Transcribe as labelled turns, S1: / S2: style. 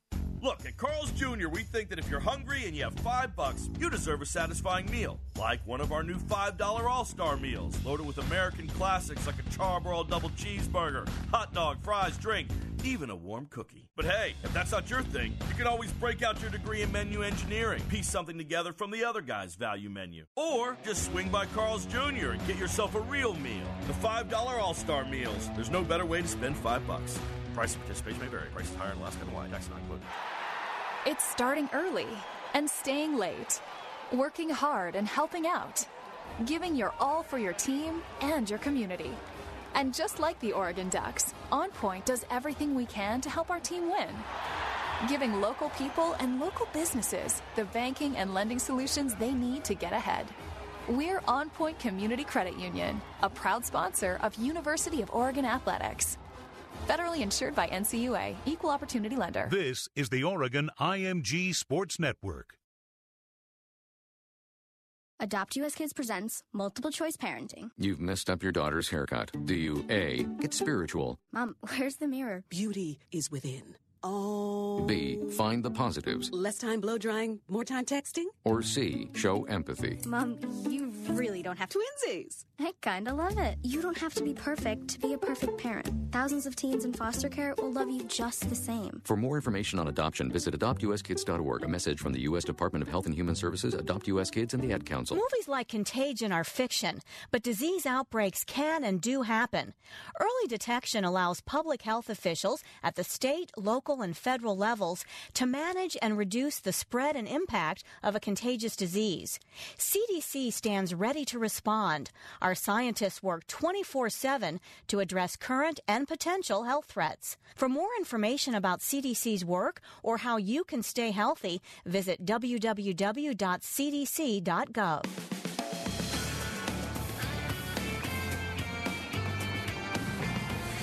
S1: Look, at Carl's Jr., we think that if you're hungry and you have five bucks, you deserve a satisfying meal. Like one of our new $5 All Star meals, loaded with American classics like a charbroiled double cheeseburger, hot dog, fries, drink, even a warm cookie. But hey, if that's not your thing, you can always break out your degree in menu engineering, piece something together from the other guy's value menu. Or just swing by Carl's Jr. and get yourself a real meal. The $5 All Star meals. There's no better way to spend five bucks. Price of participation may vary. Prices higher in Alaska and Hawaii. Tax not included.
S2: It's starting early and staying late, working hard and helping out, giving your all for your team and your community. And just like the Oregon Ducks, On Point does everything we can to help our team win. Giving local people and local businesses the banking and lending solutions they need to get ahead. We're On Point Community Credit Union, a proud sponsor of University of Oregon Athletics. Federally insured by NCUA, Equal Opportunity Lender.
S3: This is the Oregon IMG Sports Network.
S4: Adopt US Kids presents multiple choice parenting.
S5: You've messed up your daughter's haircut. Do you A. Get spiritual?
S4: Mom, where's the mirror?
S6: Beauty is within. Oh.
S5: B. Find the positives?
S6: Less time blow drying, more time texting?
S5: Or C. Show empathy?
S4: Mom, you really don't have to.
S6: Twinsies!
S4: I kinda love it. You don't have to be perfect to be a perfect parent. Thousands of teens in foster care will love you just the same.
S5: For more information on adoption, visit adoptuskids.org. A message from the U.S. Department of Health and Human Services, Adopt U.S. Kids, and the Ad Council.
S7: Movies like Contagion are fiction, but disease outbreaks can and do happen. Early detection allows public health officials at the state, local, and federal levels to manage and reduce the spread and impact of a contagious disease. CDC stands ready to respond. Our scientists work 24 7 to address current and potential health threats. For more information about CDC's work or how you can stay healthy, visit www.cdc.gov.